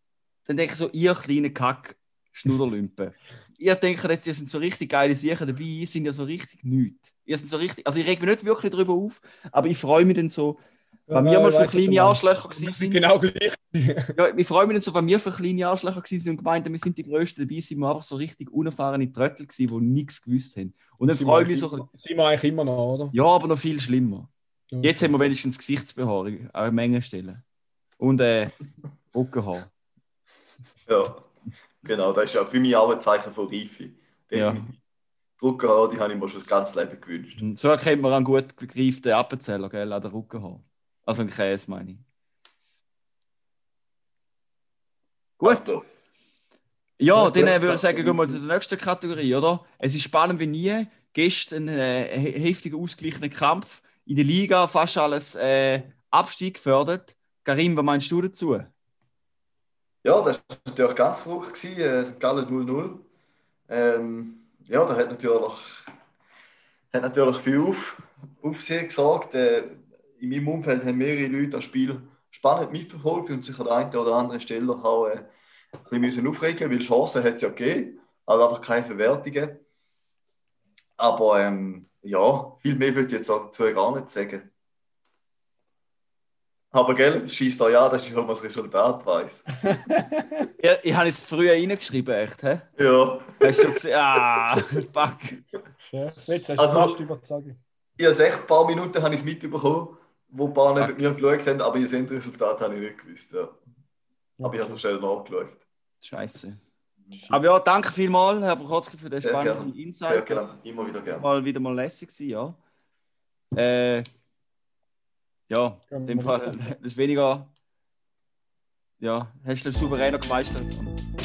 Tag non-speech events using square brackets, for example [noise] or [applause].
dann denke ich so, ihr kleine Kack Schnudderlümpen. Ihr denkt jetzt, ihr sind so richtig geile Sachen dabei, ihr sind ja so richtig nichts. Ihr sind so richtig, also ich reg mich nicht wirklich darüber auf, aber ich freue mich dann so, wenn wir Ja, mal für kleine. Arschlöcher gewesen sind. Genau gleich. [laughs] Ja, ich freue mich dann so, wenn wir für kleine Arschlöcher gewesen sind und gemeint haben, wir sind die Größten dabei, sind wir einfach so richtig unerfahrene Tröttel gewesen, die nichts gewusst haben. Und dann Sind freue ich wir mich so, Sind wir eigentlich immer noch, oder? ja, aber noch viel schlimmer. Ja. Jetzt haben wir wenigstens Gesichtsbehaarung an Mengen Stellen. Und äh, [laughs] Rückenhaar. Ja, genau, das ist ja für mich auch ein Zeichen von Reife. Ja. Drucker haben, die habe ich mir schon das ganze Leben gewünscht. So erkennt man einen gut gegreiften Appenzeller, gell, an der Rückenhaar. Also ein Käse, meine ich. Gut. Also, Ja, Gut, dann äh, würde ich sagen, gehen wir zu der nächsten Kategorie, oder? Es ist spannend wie nie. Gestern ein äh, he- heftiger, ausgeglichener Kampf. In der Liga fast alles äh, Abstieg gefördert. Karim, was meinst du dazu? Ja, das war natürlich ganz verrückt. gewesen, äh, St. Gallen 0-0. Ähm, ja, da hat natürlich, hat natürlich viel auf, Aufsehen gesorgt. Äh, in meinem Umfeld haben mehrere Leute das Spiel spannend mitverfolgt und sich an der einen oder anderen Stelle auch äh, ein bisschen aufregen weil Chancen hat es ja gegeben, aber einfach keine Verwertungen. Aber ähm, ja, viel mehr würde ich jetzt dazu gar nicht sagen. Aber gell, das schießt da ja, dass ich halt mal das Resultat weiß. [laughs] Ja, ich habe jetzt früher reingeschrieben, echt, hä? Ja. Hast du schon gesehen? Ah, [laughs] fuck. Ja, jetzt hast du Also- fast überzogen. Ich habe echt ein paar Minuten habe ich es mitbekommen, wo ein paar neben mir geschaut haben, aber ihr Endresultat habe ich nicht gewusst. Ja. Aber ich habe so schnell nachgeschaut. Scheiße. Aber ja, danke vielmals, Herr Brokotzki, für den spannenden. Insight. Immer wieder gerne. Mal wieder mal lässig gewesen, ja. Äh, ja, in dem Fall, das [laughs] ist weniger. Ja, hast du souveräner gemeistert.